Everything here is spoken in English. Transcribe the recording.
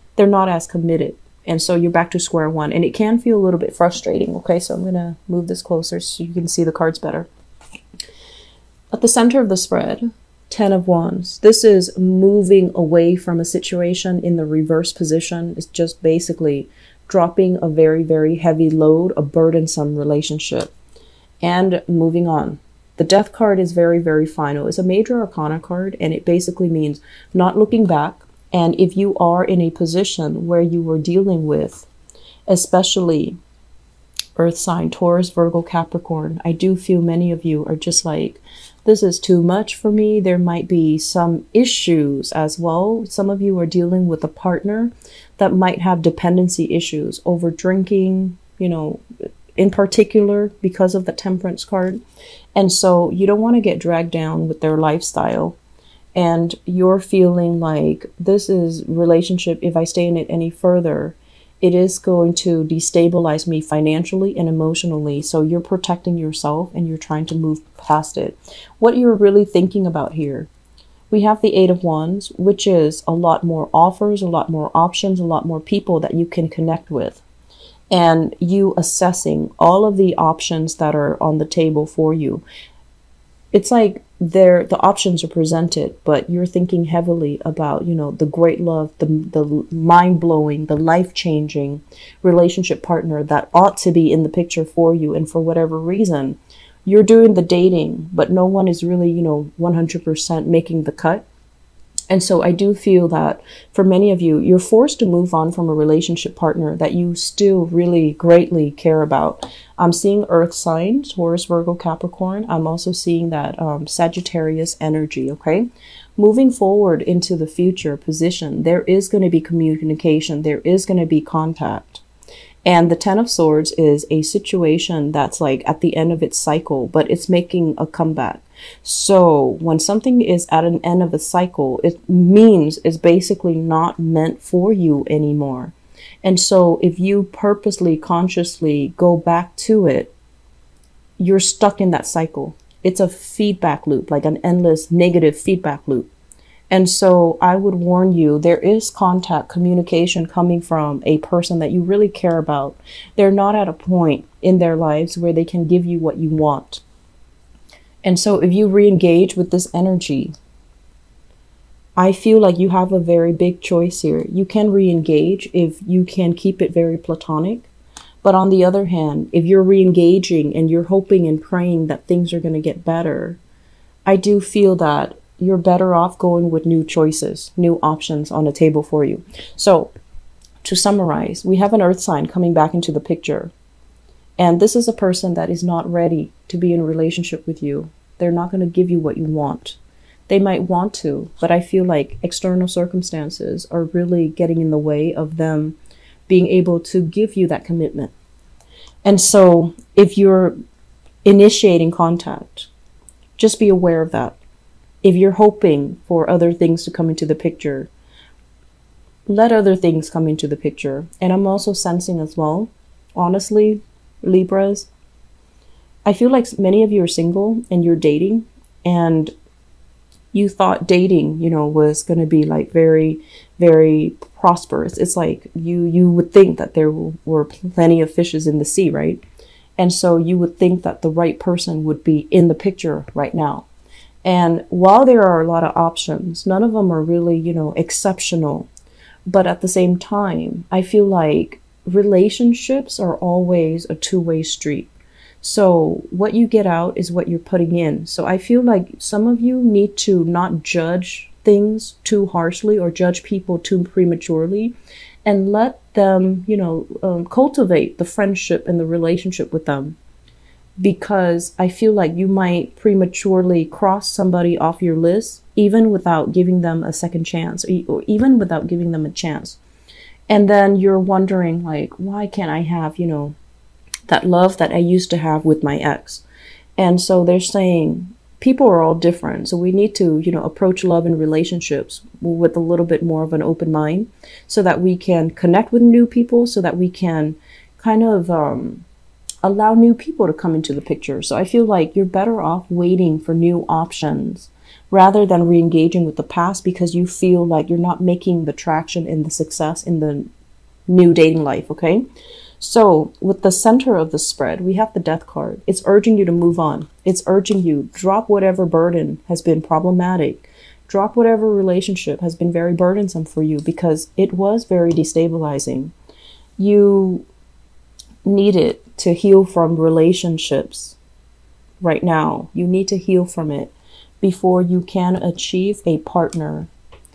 they're not as committed. And so you're back to square one. And it can feel a little bit frustrating. Okay, so I'm going to move this closer so you can see the cards better. At the center of the spread, Ten of Wands. This is moving away from a situation in the reverse position. It's just basically dropping a very, very heavy load, a burdensome relationship, and moving on. The death card is very, very final. It's a major arcana card, and it basically means not looking back. And if you are in a position where you were dealing with, especially earth sign, Taurus, Virgo, Capricorn, I do feel many of you are just like, this is too much for me. There might be some issues as well. Some of you are dealing with a partner that might have dependency issues over drinking, you know, in particular because of the temperance card. And so you don't want to get dragged down with their lifestyle. And you're feeling like this is relationship, if I stay in it any further, it is going to destabilize me financially and emotionally. So you're protecting yourself and you're trying to move past it. What you're really thinking about here, we have the Eight of Wands, which is a lot more offers, a lot more options, a lot more people that you can connect with. And you assessing all of the options that are on the table for you. It's like there the options are presented but you're thinking heavily about you know the great love the, the mind-blowing the life-changing relationship partner that ought to be in the picture for you. And for whatever reason you're doing the dating but no one is really you know 100% making the cut and so I do feel that for many of you, you're forced to move on from a relationship partner that you still really greatly care about. I'm seeing earth signs, Taurus, Virgo, Capricorn. I'm also seeing that um, Sagittarius energy, okay? Moving forward into the future position, there is going to be communication, there is going to be contact. And the Ten of Swords is a situation that's like at the end of its cycle, but it's making a comeback. So when something is at an end of a cycle, it means it's basically not meant for you anymore. And so if you purposely, consciously go back to it, you're stuck in that cycle. It's a feedback loop, like an endless negative feedback loop. And so I would warn you there is contact, communication coming from a person that you really care about. They're not at a point in their lives where they can give you what you want. And so if you re-engage with this energy, I feel like you have a very big choice here. You can re-engage if you can keep it very platonic. But on the other hand, if you're re-engaging and you're hoping and praying that things are going to get better, I do feel that you're better off going with new choices, new options on the table for you. So, to summarize, we have an earth sign coming back into the picture. And this is a person that is not ready to be in a relationship with you. They're not going to give you what you want. They might want to, but I feel like external circumstances are really getting in the way of them being able to give you that commitment. And so if you're initiating contact, just be aware of that. If you're hoping for other things to come into the picture, let other things come into the picture. And I'm also sensing as well, honestly, Libras. I feel like many of you are single and you're dating and you thought dating, you know, was going to be like very, very prosperous. It's like you, you would think that there were plenty of fishes in the sea, right? And so you would think that the right person would be in the picture right now. And while there are a lot of options, none of them are really, you know, exceptional. But at the same time, I feel like relationships are always a two way street. So, what you get out is what you're putting in. So, I feel like some of you need to not judge things too harshly or judge people too prematurely and let them, you know, um, cultivate the friendship and the relationship with them. Because I feel like you might prematurely cross somebody off your list even without giving them a second chance or even without giving them a chance. And then you're wondering like why can't i have you know that love that i used to have with my ex? And so they're saying people are all different. So we need to you know approach love and relationships with a little bit more of an open mind so that we can connect with new people so that we can kind of um, allow new people to come into the picture so i feel like you're better off waiting for new options rather than re engaging with the past because you feel like you're not making the traction in the success in the new dating life, okay? So, with the center of the spread, we have the death card. It's urging you to move on. It's urging you drop whatever burden has been problematic. Drop whatever relationship has been very burdensome for you because it was very destabilizing. You needed to heal from relationships right now. You need to heal from it before you can achieve a partner